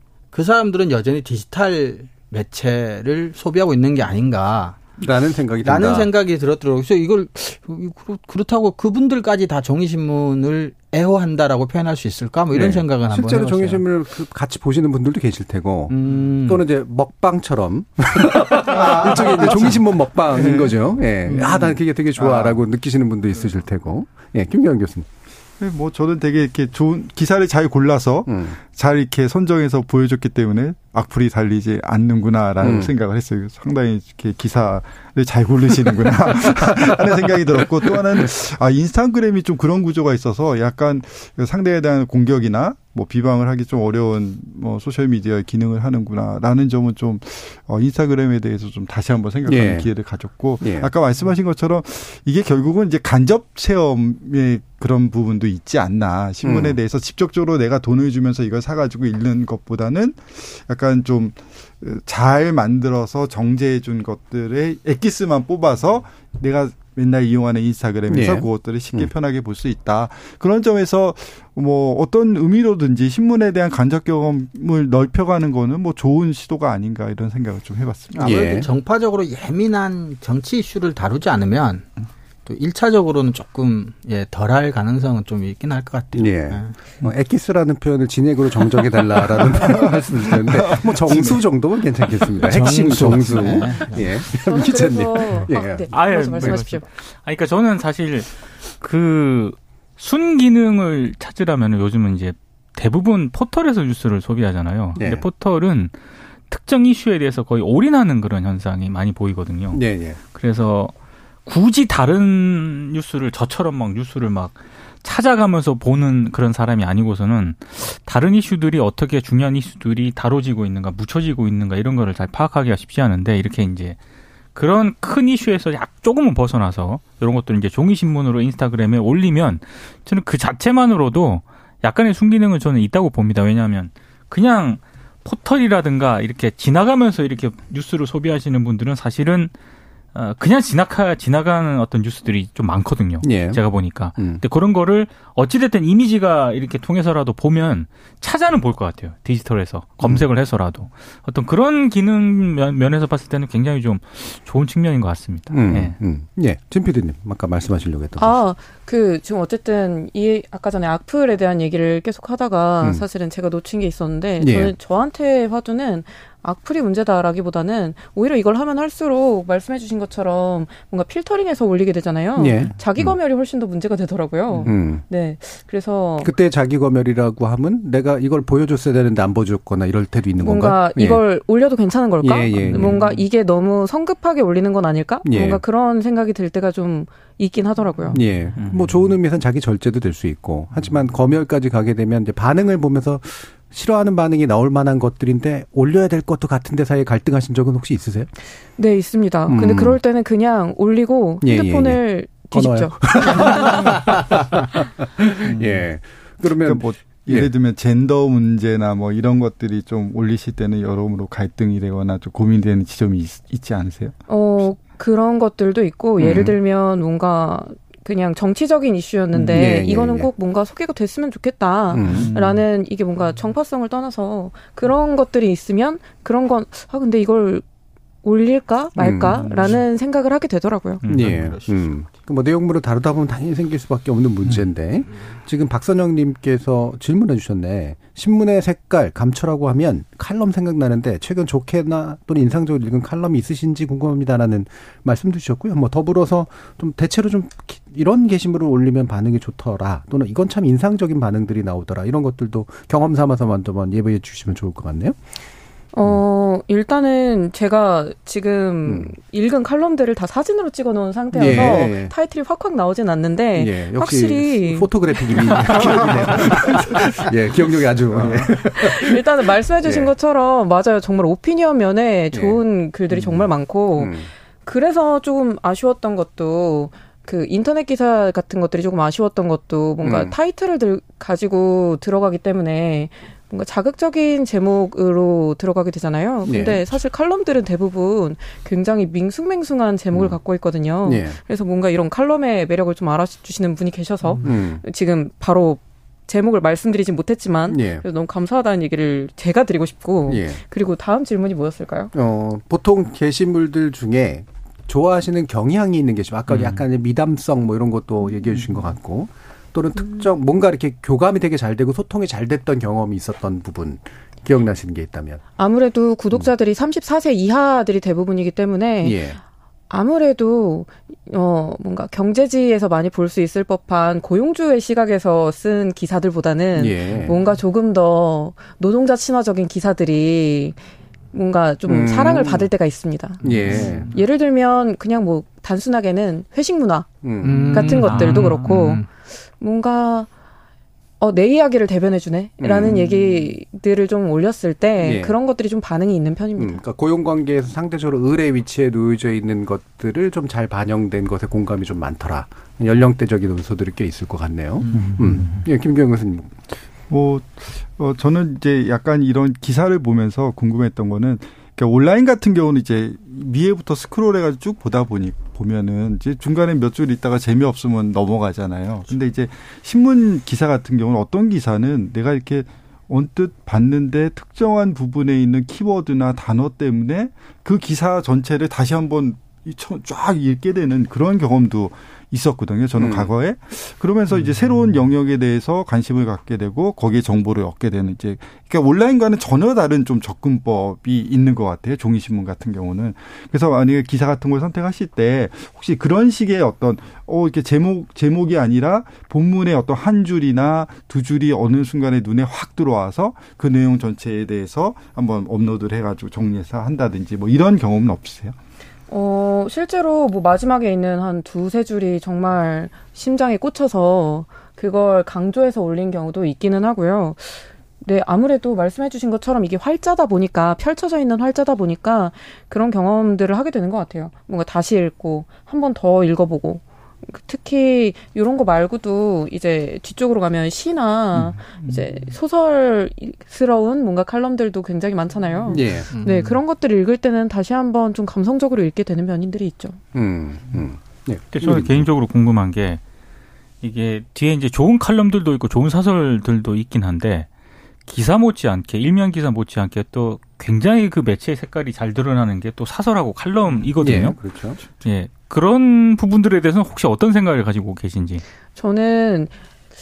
그 사람들은 여전히 디지털 매체를 소비하고 있는 게 아닌가. 라는 생각이 든다. 라는 생각이 들었더라고요. 그래서 이걸 그렇다고 그분들까지 다 종이신문을 애호한다라고 표현할 수 있을까? 뭐 이런 네. 생각은 한번 실제로 종이신문을 그 같이 보시는 분들도 계실 테고 음. 또는 이제 먹방처럼 아. 일종의 이제 종이신문 먹방인 네. 거죠. 예. 네. 아, 난 그게 되게 좋아라고 아. 느끼시는 분도 있으실 테고. 예, 김경환 교수님. 네, 뭐 저는 되게 이렇게 좋은 기사를 잘 골라서 음. 잘 이렇게 선정해서 보여줬기 때문에 악플이 달리지 않는구나라는 음. 생각을 했어요. 상당히 이렇게 기사를 잘 고르시는구나 하는 생각이 들었고 또 하나는 아 인스타그램이 좀 그런 구조가 있어서 약간 상대에 대한 공격이나 뭐 비방을 하기 좀 어려운 뭐 소셜 미디어의 기능을 하는구나라는 점은 좀 어, 인스타그램에 대해서 좀 다시 한번 생각하는 예. 기회를 가졌고 예. 아까 말씀하신 것처럼 이게 결국은 이제 간접 체험의 그런 부분도 있지 않나 신문에 음. 대해서 직접적으로 내가 돈을 주면서 이걸 사가지고 읽는 것보다는 약간 좀 잘 만들어서 정제해 준 것들의 엑기스만 뽑아서 내가 맨날 이용하는 인스타그램에서 예. 그것들을 쉽게 음. 편하게 볼 수 있다. 그런 점에서 뭐 어떤 의미로든지 신문에 대한 간접 경험을 넓혀가는 거는 뭐 좋은 시도가 아닌가 이런 생각을 좀 해봤습니다. 아무래도 예. 정파적으로 예민한 정치 이슈를 다루지 않으면 또 1차적으로는 조금 예, 덜할 가능성은 좀 있긴 할 것 같아요. 예. 예. 뭐 엑기스라는 표현을 진액으로 정정해 달라라는 말씀을 드렸는데 뭐 정수 정도면 괜찮겠습니다. 핵심 정수. 정수. 네. 예. 기자님. 예. 아, 네. 아예 말씀하십시오. 아 그러니까 저는 사실 그 순기능을 찾으려면 요즘은 이제 대부분 포털에서 뉴스를 소비하잖아요. 네. 근데 포털은 특정 이슈에 대해서 거의 올인하는 그런 현상이 많이 보이거든요. 네, 네. 그래서 굳이 다른 뉴스를 저처럼 막 뉴스를 막 찾아가면서 보는 그런 사람이 아니고서는 다른 이슈들이 어떻게 중요한 이슈들이 다뤄지고 있는가, 묻혀지고 있는가 이런 거를 잘 파악하기가 쉽지 않은데 이렇게 이제 그런 큰 이슈에서 약 조금은 벗어나서 이런 것들을 이제 종이 신문으로 인스타그램에 올리면 저는 그 자체만으로도 약간의 순기능은 저는 있다고 봅니다. 왜냐하면 그냥 포털이라든가 이렇게 지나가면서 이렇게 뉴스를 소비하시는 분들은 사실은 어, 그냥 지나가 지나가는 어떤 뉴스들이 좀 많거든요. 예. 제가 보니까. 음. 근데 그런 거를 어찌됐든 이미지가 이렇게 통해서라도 보면 찾아는 볼 것 같아요. 디지털에서 검색을 음. 해서라도 어떤 그런 기능 면, 에서 봤을 때는 굉장히 좀 좋은 측면인 것 같습니다. 음. 예. 음. 예. 진 PD님 아까 말씀하시려고 했던. 아, 그 지금 어쨌든 이 아까 전에 악플에 대한 얘기를 계속 하다가 음. 사실은 제가 놓친 게 있었는데 예. 저는 저한테 화두는 악플이 문제다라기보다는 오히려 이걸 하면 할수록 말씀해주신 것처럼 뭔가 필터링해서 올리게 되잖아요. 예. 자기 음. 검열이 음. 훨씬 더 문제가 되더라고요. 음. 네, 그래서 그때 자기 검열이라고 하면 내가 이걸 보여줬어야 되는데 안 보여줬거나 이럴 때도 있는 뭔가 건가? 예. 이걸 올려도 괜찮은 걸까? 예, 예, 예. 뭔가 이게 너무 성급하게 올리는 건 아닐까? 예. 뭔가 그런 생각이 들 때가 좀 있긴 하더라고요. 예. 뭐 좋은 의미에서는 자기 절제도 될 수 있고 하지만 검열까지 가게 되면 이제 반응을 보면서 싫어하는 반응이 나올 만한 것들인데 올려야 될 것도 같은데 사이에 갈등하신 적은 혹시 있으세요? 네, 있습니다. 음. 근데 그럴 때는 그냥 올리고 핸드폰을 예, 예, 예. 뒤집죠. 예. 그러면 그러니까 뭐 예를 예. 들면 젠더 문제나 뭐 이런 것들이 좀 올리실 때는 여러모로 갈등이 되거나 좀 고민되는 지점이 있, 지 않으세요? 어, 그런 것들도 있고 예를 음. 들면 뭔가 그냥 정치적인 이슈였는데 음, 예, 예, 이거는 예. 꼭 뭔가 소개가 됐으면 좋겠다라는 음. 이게 뭔가 정파성을 떠나서 그런 것들이 있으면 그런 건 아 근데 이걸 올릴까 말까라는 음. 생각을 하게 되더라고요. 음. 예. 음. 그뭐 내용물을 다루다 보면 당연히 생길 수밖에 없는 문제인데 음. 지금 박선영님께서 질문해 주셨네. 신문의 색깔 감초라고 하면 칼럼 생각나는데 최근 좋게나 또는 인상적으로 읽은 칼럼이 있으신지 궁금합니다라는 말씀도 주셨고요. 뭐 더불어서 좀 대체로 좀 이런 게시물을 올리면 반응이 좋더라 또는 이건 참 인상적인 반응들이 나오더라 이런 것들도 경험 삼아서 한번 예보해 주시면 좋을 것 같네요. 어, 일단은 제가 지금 음. 읽은 칼럼들을 다 사진으로 찍어 놓은 상태여서 예. 타이틀이 확확 나오진 않는데 예. 확실히 포토그래픽이 예, 기억력이 아주 어. 예. 일단은 말씀해 주신 예. 것처럼 맞아요. 정말 오피니언 면에 예. 좋은 글들이 음. 정말 많고 음. 그래서 조금 아쉬웠던 것도 그 인터넷 기사 같은 것들이 조금 아쉬웠던 것도 뭔가 음. 타이틀을 들, 가지고 들어가기 때문에 뭔가 자극적인 제목으로 들어가게 되잖아요. 근데 네. 사실 칼럼들은 대부분 굉장히 밍숭맹숭한 제목을 음. 갖고 있거든요. 네. 그래서 뭔가 이런 칼럼의 매력을 좀 알아주시는 분이 계셔서 음. 지금 바로 제목을 말씀드리진 못했지만 예. 너무 감사하다는 얘기를 제가 드리고 싶고 예. 그리고 다음 질문이 뭐였을까요? 어, 보통 게시물들 중에 좋아하시는 경향이 있는 게시물 아까 음. 약간의 미담성 뭐 이런 것도 얘기해 주신 것 같고 또는 특정 뭔가 이렇게 교감이 되게 잘 되고 소통이 잘 됐던 경험이 있었던 부분 기억나시는 게 있다면 아무래도 구독자들이 음. 34세 이하들이 대부분이기 때문에 예. 아무래도 어 뭔가 경제지에서 많이 볼 수 있을 법한 고용주의 시각에서 쓴 기사들보다는 예. 뭔가 조금 더 노동자 친화적인 기사들이 뭔가 좀 음. 사랑을 받을 때가 있습니다. 예. 예를 들면 그냥 뭐 단순하게는 회식 문화 음. 같은 것들도 아. 그렇고 음. 뭔가 어, 내 이야기를 대변해주네? 라는 음. 얘기들을 좀 올렸을 때 예. 그런 것들이 좀 반응이 있는 편입니다. 음, 그러니까 고용관계에서 상대적으로 의뢰 위치에 놓여져 있는 것들을 좀 잘 반영된 것에 공감이 좀 많더라. 연령대적인 요소들이 꽤 있을 것 같네요. 음. 음. 예, 김경영 교수님. 뭐, 어, 저는 이제 약간 이런 기사를 보면서 궁금했던 거는 그러니까 온라인 같은 경우는 이제 위에부터 스크롤 해가지고 쭉 보다 보니 보면은 이제 중간에 몇 줄 있다가 재미없으면 넘어가잖아요. 근데 이제 신문 기사 같은 경우는 어떤 기사는 내가 이렇게 언뜻 봤는데 특정한 부분에 있는 키워드나 단어 때문에 그 기사 전체를 다시 한번 쫙 읽게 되는 그런 경험도 있었거든요. 저는 음. 과거에 그러면서 이제 음. 새로운 영역에 대해서 관심을 갖게 되고 거기에 정보를 얻게 되는 이제 그러니까 온라인과는 전혀 다른 좀 접근법이 있는 것 같아요. 종이 신문 같은 경우는 그래서 만약에 기사 같은 걸 선택하실 때 혹시 그런 식의 어떤 어 이렇게 제목 제목이 아니라 본문의 어떤 한 줄이나 두 줄이 어느 순간에 눈에 확 들어와서 그 내용 전체에 대해서 한번 업로드를 해가지고 정리해서 한다든지 뭐 이런 경험은 없으세요? 어, 실제로 뭐 마지막에 있는 한 두세 줄이 정말 심장에 꽂혀서 그걸 강조해서 올린 경우도 있기는 하고요. 네, 아무래도 말씀해 주신 것처럼 이게 활자다 보니까, 펼쳐져 있는 활자다 보니까 그런 경험들을 하게 되는 것 같아요. 뭔가 다시 읽고, 한 번 더 읽어보고, 특히 이런 거 말고도 이제 뒤쪽으로 가면 시나 음. 이제 소설스러운 뭔가 칼럼들도 굉장히 많잖아요. 예. 음. 네 그런 것들을 읽을 때는 다시 한번 좀 감성적으로 읽게 되는 면인들이 있죠. 음. 음. 네. 저는 개인적으로 궁금한 게 이게 뒤에 이제 좋은 칼럼들도 있고 좋은 사설들도 있긴 한데 기사 못지않게 일면 기사 못지않게 또 굉장히 그 매체의 색깔이 잘 드러나는 게 또 사설하고 칼럼이거든요. 예, 그렇죠. 예. 그런 부분들에 대해서는 혹시 어떤 생각을 가지고 계신지? 저는